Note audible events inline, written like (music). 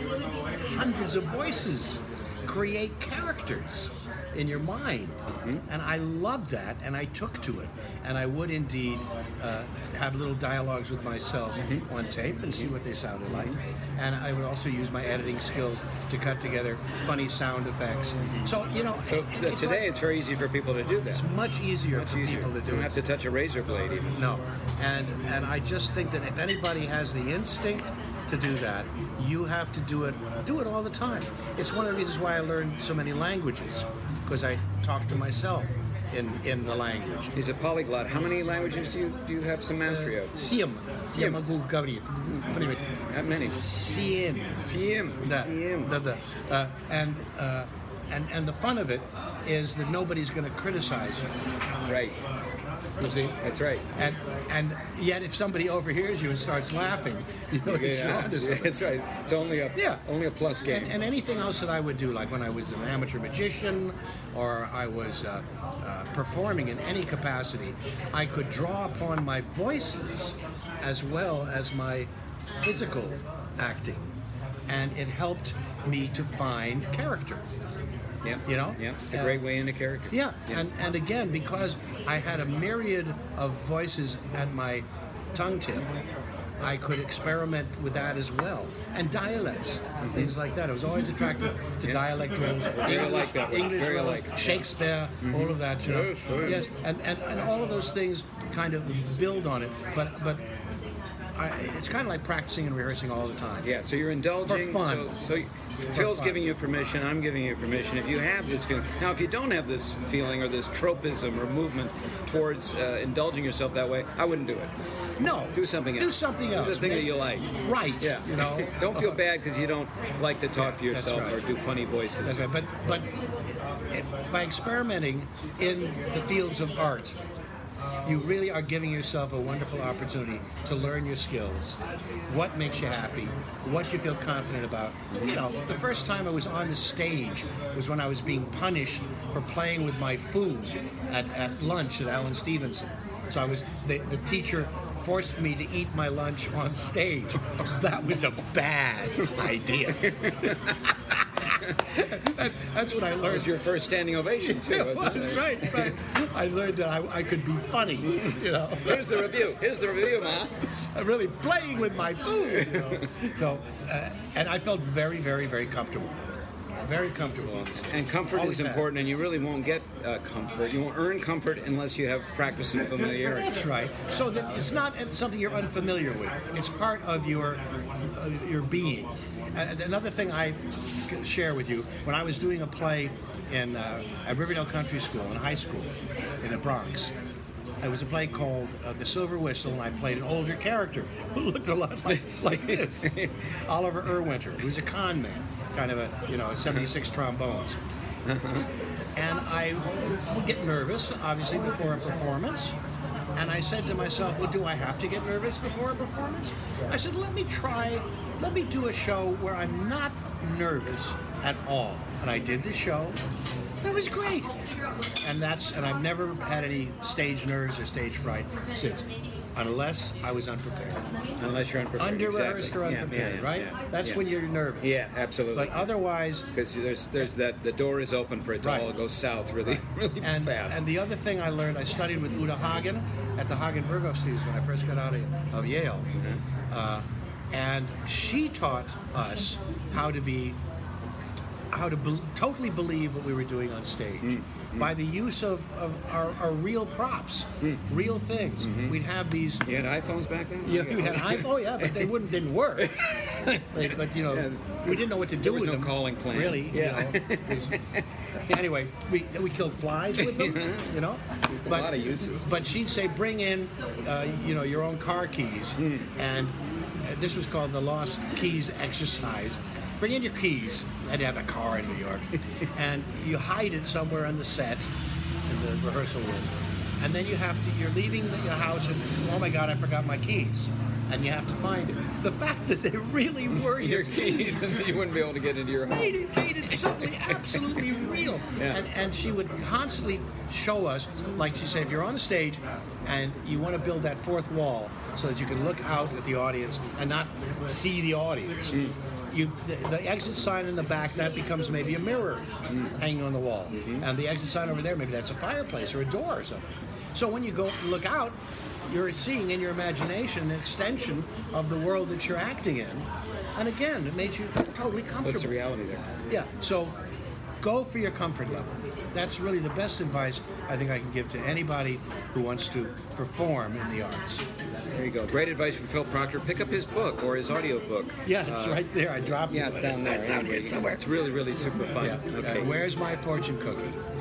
hundreds of voices, create characters in your mind. Mm-hmm. And I loved that, and I took to it. And I would indeed uh, have little dialogues with myself Mm-hmm. on tape and see what they sounded like. And I would also use my editing skills to cut together funny sound effects. So, you know, Mm-hmm. So it- th- it's today like- it's very easy for people to do that. it's much easier Much for easier. people to You do don't it have to touch a razor blade even. no. And and I just think that if anybody has the instinct to do that, you have to do it do it all the time. It's one of the reasons why I learned so many languages because I talk to myself in in the language. He's a polyglot. How many languages do you do you have some mastery of? Сем. Я могу говорить. Понимаете? Not many. Сем. Siem. Да, Siem. да, да. Uh, and uh, and and the fun of it is that nobody's going to criticize you. Right. You see? That's right. And and yet, if somebody overhears you and starts laughing, you know you're (laughs) Yeah, on to something. that's right. It's only a Yeah. only a plus game. And, and anything else that I would do, like when I was an amateur magician or I was uh, uh, performing in any capacity, I could draw upon my voices as well as my physical acting. And it helped me to find character. Yep. you know? Yep. It's a Uh, great way into character. Yeah, and, and again, because I had a myriad of voices at my tongue tip, I could experiment with that as well. And dialects, things like that. I was always attracted to dialect roles, (laughs) English, alike that word. English Very roles, alike. Shakespeare, all of that, you know. Yes, yes. and, and, and all of those things kind of build on it. But but I, it's kind of like practicing and rehearsing all the time. Yeah, so you're indulging. For fun. So, so you- Phil's fun. giving you permission. I'm giving you permission. If you have this feeling, now if you don't have this feeling or this tropism or movement towards uh, indulging yourself that way, I wouldn't do it. No, Do something else. Do something else. Do the thing that Make- you like. Right. Yeah. You know. (laughs) don't feel bad because you don't like to talk to Yeah, that's yourself right. or do funny voices. That's right. But but it, by experimenting in the fields of art, you really are giving yourself a wonderful opportunity to learn your skills, what makes you happy, what you feel confident about. You know, the first time I was on the stage was when I was being punished for playing with my food at, at lunch at Alan Stevenson. So I was the, the teacher forced me to eat my lunch on stage. (laughs) That was a bad idea. (laughs) that's, that's what I That learned was your first standing ovation (laughs) too. it wasn't was, it? right, right. I learned that I, I could be funny, you know. Here's the review. Here's the review, ma. I'm really playing with my food. You know? So, uh, and I felt very, very, very comfortable. Very comfortable on this. And comfort Always is have. important, and you really won't get uh, comfort. You won't earn comfort unless you have practice and familiarity. That's right. So that it's not something you're unfamiliar with. It's part of your uh, your being. Uh, another thing I c- share with you: when I was doing a play in uh, at Riverdale Country School in high school in the Bronx, it was a play called uh, The Silver Whistle, and I played an older character who looked a lot (laughs) like, like this, Oliver Erwinter, who's a con man, kind of a you know 76 trombones and I would get nervous, obviously, before a performance. And I said to myself, "Well, do I have to get nervous before a performance?" I said, "Let me try. Let me do a show where I'm not nervous at all." And I did the show. It was great. And that's and I've never had any stage nerves or stage fright since, unless I was unprepared, Unless you're unprepared. under rehearsed exactly. or Yeah, unprepared. yeah, right? yeah, that's yeah. when you're nervous. Yeah, absolutely. But otherwise, because there's there's that the door is open for it to Right. all go south really (laughs) really And, fast. and the other thing I learned, I studied with Uta Hagen at the Hagen Burgos-Studios when I first got out of, of Yale. Uh, and she taught us how to be, how to bel totally believe what we were doing on stage by the use of, of our, our real props, real things. We'd have these. you had iPhones back then. Yeah, we had iPhone, oh yeah, but they wouldn't didn't work. Like, but you know, Yeah, it's- we didn't know what to do there was with no them. calling plan. Really? you Yeah. know, it was- anyway, we we killed flies with (laughs) them. You know, A lot of uses. But she'd say, bring in, uh, you know, your own car keys, and uh, this was called the lost keys exercise. Bring in your keys. I had to have a car in New York, and you hide it somewhere on the set, in the rehearsal room, and then you have to. You're leaving the, your house, and oh my God, I forgot my keys, and you have to find it. The fact that they really were (laughs) your keys, and you wouldn't be able to get into your home. made it made it suddenly absolutely real. Yeah. And and she would constantly show us, like she said, if you're on the stage and you want to build that fourth wall so that you can look out at the audience and not see the audience. You, the, the exit sign in the back that becomes maybe a mirror hanging on the wall, and the exit sign over there maybe that's a fireplace or a door or something. So when you go look out, you're seeing in your imagination an extension of the world that you're acting in, and again it makes you totally comfortable. What's the reality there? Yeah. So go for your comfort level. That's really the best advice I think I can give to anybody who wants to perform in the arts. There you go. Great advice from Phil Proctor. Pick up his book or his audio book. Yeah, it's right there. I dropped Uh, Yeah, it. it's down there. It's down here It's- somewhere. It's really, really super fun. Yeah. Okay. Uh, where's my fortune cookie?